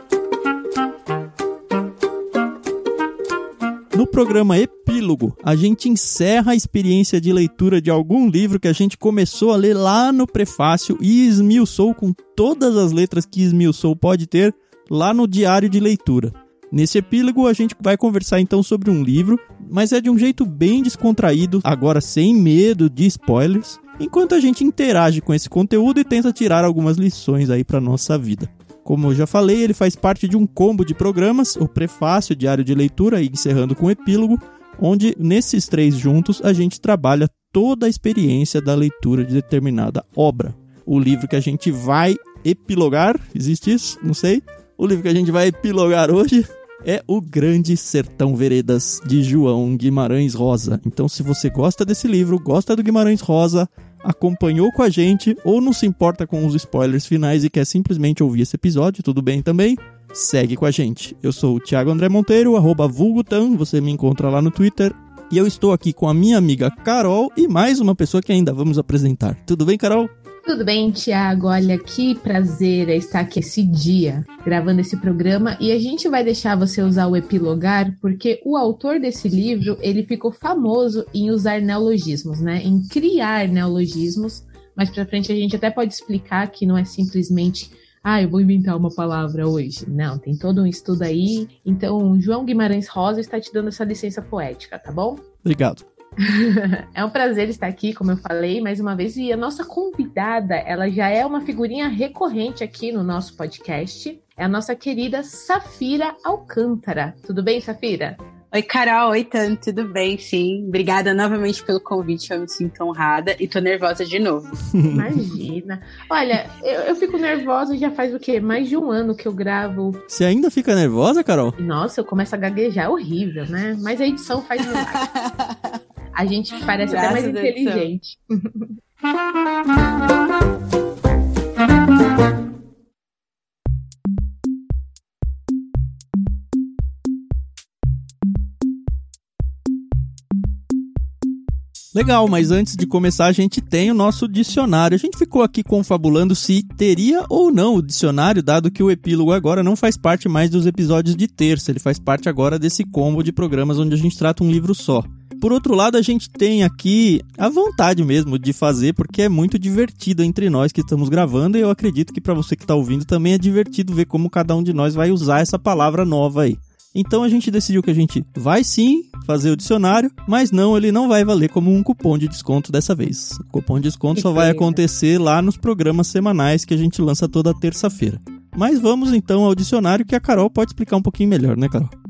No programa Epílogo, a gente encerra a experiência de leitura de algum livro que a gente começou a ler lá no prefácio e esmiuçou com todas as letras que esmiuçou pode ter lá no diário de leitura. Nesse epílogo, a gente vai conversar então sobre um livro, mas é de um jeito bem descontraído, agora sem medo de spoilers, enquanto a gente interage com esse conteúdo e tenta tirar algumas lições aí para nossa vida. Como eu já falei, ele faz parte de um combo de programas, o prefácio, diário de leitura e encerrando com o epílogo, onde nesses três juntos a gente trabalha toda a experiência da leitura de determinada obra. O livro que a gente vai epilogar, existe isso? Não sei. O livro que a gente vai epilogar hoje é O Grande Sertão Veredas, de João Guimarães Rosa. Então, se você gosta desse livro, gosta do Guimarães Rosa, acompanhou com a gente ou não se importa com os spoilers finais e quer simplesmente ouvir esse episódio, tudo bem também? Segue com a gente. Eu sou o Thiago André Monteiro, arroba vulgutan, você me encontra lá no Twitter. E eu estou aqui com a minha amiga Carol e mais uma pessoa que ainda vamos apresentar. Tudo bem, Carol? Tudo bem, Tiago? Olha que prazer estar aqui esse dia gravando esse programa e a gente vai deixar você usar o epilogar porque o autor desse livro ele ficou famoso em usar neologismos, né? Em criar neologismos. Mais para frente a gente até pode explicar que não é simplesmente ah, eu vou inventar uma palavra hoje. Não, tem todo um estudo aí. Então, João Guimarães Rosa está te dando essa licença poética, tá bom? Obrigado. é um prazer estar aqui, como eu falei, mais uma vez. E a nossa convidada, ela já é uma figurinha recorrente aqui no nosso podcast. É a nossa querida Safira Alcântara. Tudo bem, Safira? Oi, Carol. Oi, Tan. Tudo bem? Sim. Obrigada novamente pelo convite. Eu me sinto honrada e tô nervosa de novo. Imagina. Olha, eu, eu, fico nervosa já faz o quê? Mais de um ano que eu gravo. Você ainda fica nervosa, Carol? Nossa, eu começo a gaguejar. É horrível, né? Mas a edição faz milagre. A gente parece Graças até mais inteligente. Legal, mas antes de começar, a gente tem o nosso dicionário. A gente ficou aqui confabulando se teria ou não o dicionário, dado que o epílogo agora não faz parte mais dos episódios de terça, ele faz parte agora desse combo de programas onde a gente trata um livro só. Por outro lado, a gente tem aqui a vontade mesmo de fazer, porque é muito divertido entre nós que estamos gravando, e eu acredito que para você que está ouvindo também é divertido ver como cada um de nós vai usar essa palavra nova aí. Então a gente decidiu que a gente vai sim fazer o dicionário, mas não, ele não vai valer como um cupom de desconto dessa vez. O cupom de desconto só vai acontecer lá nos programas semanais que a gente lança toda terça-feira. Mas vamos então ao dicionário que a Carol pode explicar um pouquinho melhor, né, Carol?